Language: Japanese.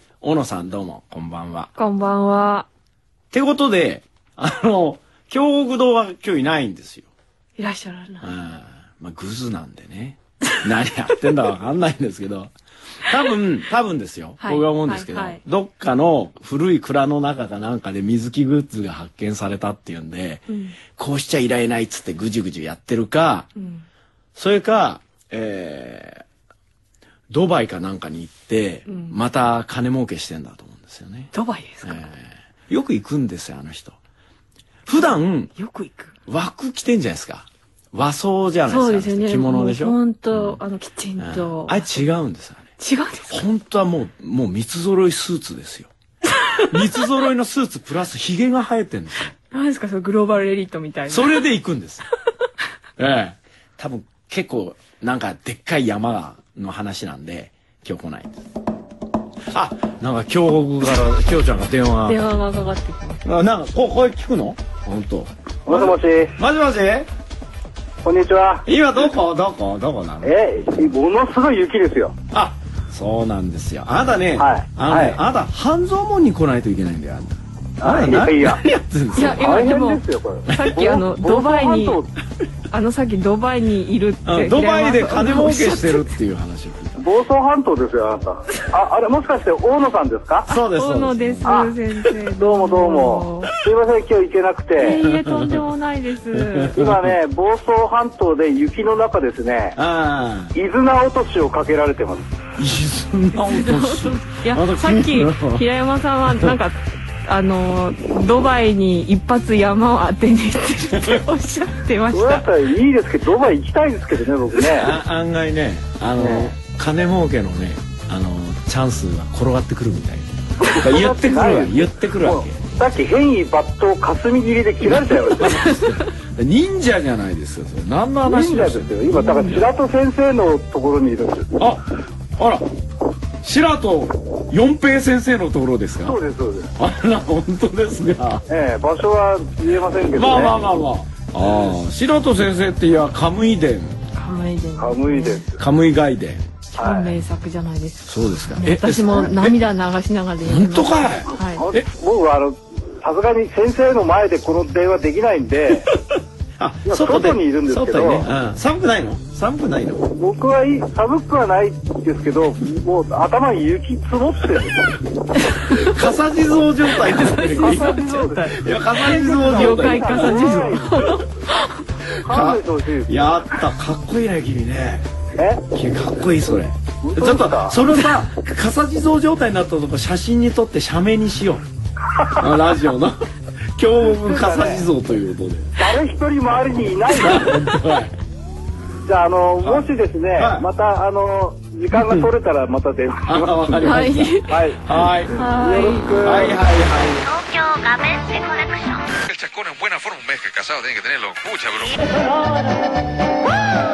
大野さんどうも、こんばんは。こんばんは。ってことで、あの、京極堂は今日いないんですよ。いらっしゃるな。あまあ、グズなんでね。何やってんだかわかんないんですけど。多分、多分ですよ。はい僕は思うんですけど、はいはいどっかの古い蔵の中かなんかで水木グッズが発見されたっていうんで、んこうしちゃいられないっつってぐじゅぐじゅやってるか、うん。それか、えー、ドバイかなんかに行って、んまた金儲けしてんだと思うんですよね。ドバイですか、よく行くんですよ、あの人。普段、よく行く。和服着てんじゃないですか。和装じゃないですか。そうですよね。着物でしょ？本当、あの、きちんうんと。あれ違うんですよね。違うんですか？本当はもう、もう三つ揃いスーツですよ。三つ揃いのスーツプラス髭が生えてんですよ。何ですか？そのグローバルエリートみたいな。それで行くんです。ええ。多分結構なんかでっかい山がの話なんで、今日来ないんです。あ、なんか今日から、きょうちゃんが電話。電話がかかってきます。あなんかこ声聞くの？本当。もしもし、もしもし？こんにちは。今どこ？どこ？どこなの？え、ものすごい雪ですよ。あ、そうなんですよ。あなたね、はいあのね、はいあなた半蔵門に来ないといけないんだよ。あんた。あなたいやいや何やってんですいやか。今でも。さっきあの房ドバイにあのさっきドバイにいるって。うんドバイで金儲けしてるっていう話を房総半島ですよ、あなた。あ、あれ、もしかして大野さんですか？そうです。大野です、あ先生。どうもどうも。すいません、今日行けなくいえて。いえ、とんでもないです。今ね、房総半島で雪の中ですね、ああ。伊豆名落としをかけられてます。伊豆直年？いやまだ、さっき平山さんはなんか、あの、ドバイに一発山を当てに行ってるっておっしゃってました。どうやったらいいですけど、ドバイ行きたいですけどね、僕ね。あ案外ね、あの、ね金儲けのね、あの、チャンスが転がってくるみたいな。言ってくるわ、言ってくるわもうさっき変異抜刀霞切りで切られたよ。け。忍者じゃないですよ、それ。何の話忍者ですよ。今、だから白戸先生のところにいるんです。あ、あら、白戸四平先生のところですか？そうです、そうです。あら、本当ですが。ええ場所は言えませんけどね。まあまあまあまあ。ああ、白戸先生っていや、カムイ伝、カムイ伝。カムイです。カムイ外伝。超名作じゃないですか。そうですか。私も涙流しながら本当かい？はい。え？僕はあの、さすがに先生の前でこの電話できないんで、あ、今外にいるんですけど外にねうん寒くないの？寒くないの？僕はいい寒くはないですけど、もう頭に雪積もってるんですよ。傘地蔵状態ですね。傘地蔵ですいや、傘地蔵状了解態。傘地蔵。やった、かっこいいね、君ね。かっこいい、それ。本ちょっとそれをさ、傘地蔵状態になったとこ写真に撮って写メにしよう。あラジオの？今日も傘地蔵ということで。誰一人周りにいないの本当はい。じゃあ、あの、もしですねはい、また、あの、時間が取れたらまた電話しあ、まわかりまはい。はい。はい。はよろしく。はいはいはい。東京画面でコネクション El chascón en buena forma, un mes que casado tiene que tenerlo. Pucha, bro.